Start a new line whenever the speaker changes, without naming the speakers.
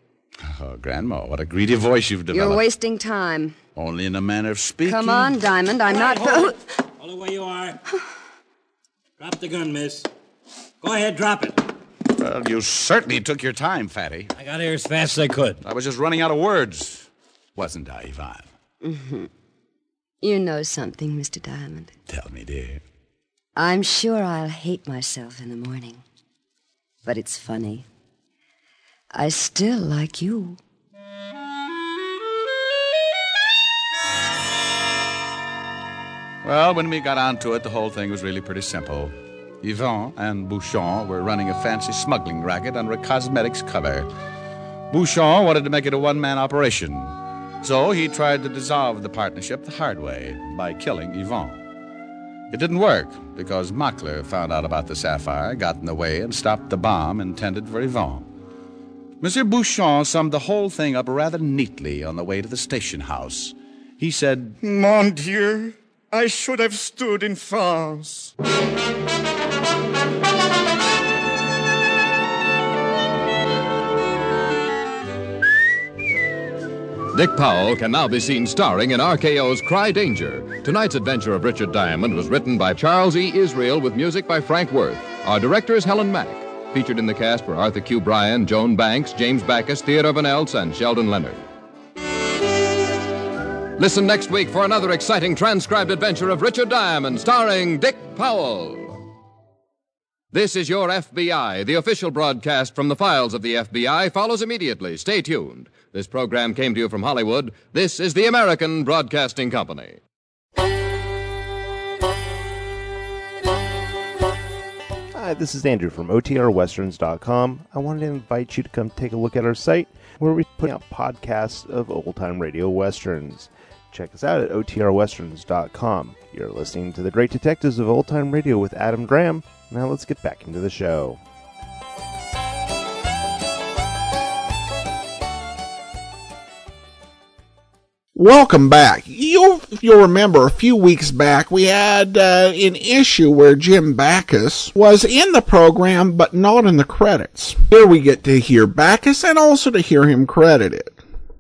Oh, Grandma, what a greedy voice you've developed.
You're wasting time.
Only in a manner of speaking.
Come on, Diamond, I'm
All right,
not.
hold it. Hold it where you are. Drop the gun, miss. Go ahead, drop it.
Well, you certainly took your time, Fatty.
I got here as fast as I could.
I was just running out of words. Wasn't I, Ivan?
Mhm. You know something, Mr. Diamond.
Tell me, dear.
I'm sure I'll hate myself in the morning. But it's funny. I still like you.
Well, when we got onto it, the whole thing was really pretty simple. Yvon and Bouchon were running a fancy smuggling racket under a cosmetics cover. Bouchon wanted to make it a one man operation, so he tried to dissolve the partnership the hard way by killing Yvon. It didn't work because Mockler found out about the sapphire, got in the way, and stopped the bomb intended for Yvon. Monsieur Bouchon summed the whole thing up rather neatly on the way to the station house. He said,
Mon Dieu, I should have stood in France.
Dick Powell can now be seen starring in RKO's Cry Danger. Tonight's adventure of Richard Diamond was written by Charles E. Israel with music by Frank Worth. Our director is Helen Mack. Featured in the cast were Arthur Q. Bryan, Joan Banks, James Backus, Theodore Van Eltz, and Sheldon Leonard. Listen next week for another exciting transcribed adventure of Richard Diamond starring Dick Powell. This is Your FBI. The official broadcast from the files of the FBI follows immediately. Stay tuned. This program came to you from Hollywood. This is the American Broadcasting Company.
Hi, this is Andrew from OTRWesterns.com. I wanted to invite you to come take a look at our site where we put out podcasts of old time radio westerns. Check us out at OTRWesterns.com. You're listening to The Great Detectives of Old Time Radio with Adam Graham. Now let's get back into the show.
Welcome back. You'll, you'll remember a few weeks back we had uh, an issue where Jim Backus was in the program but not in the credits. Here we get to hear Backus and also to hear him credited.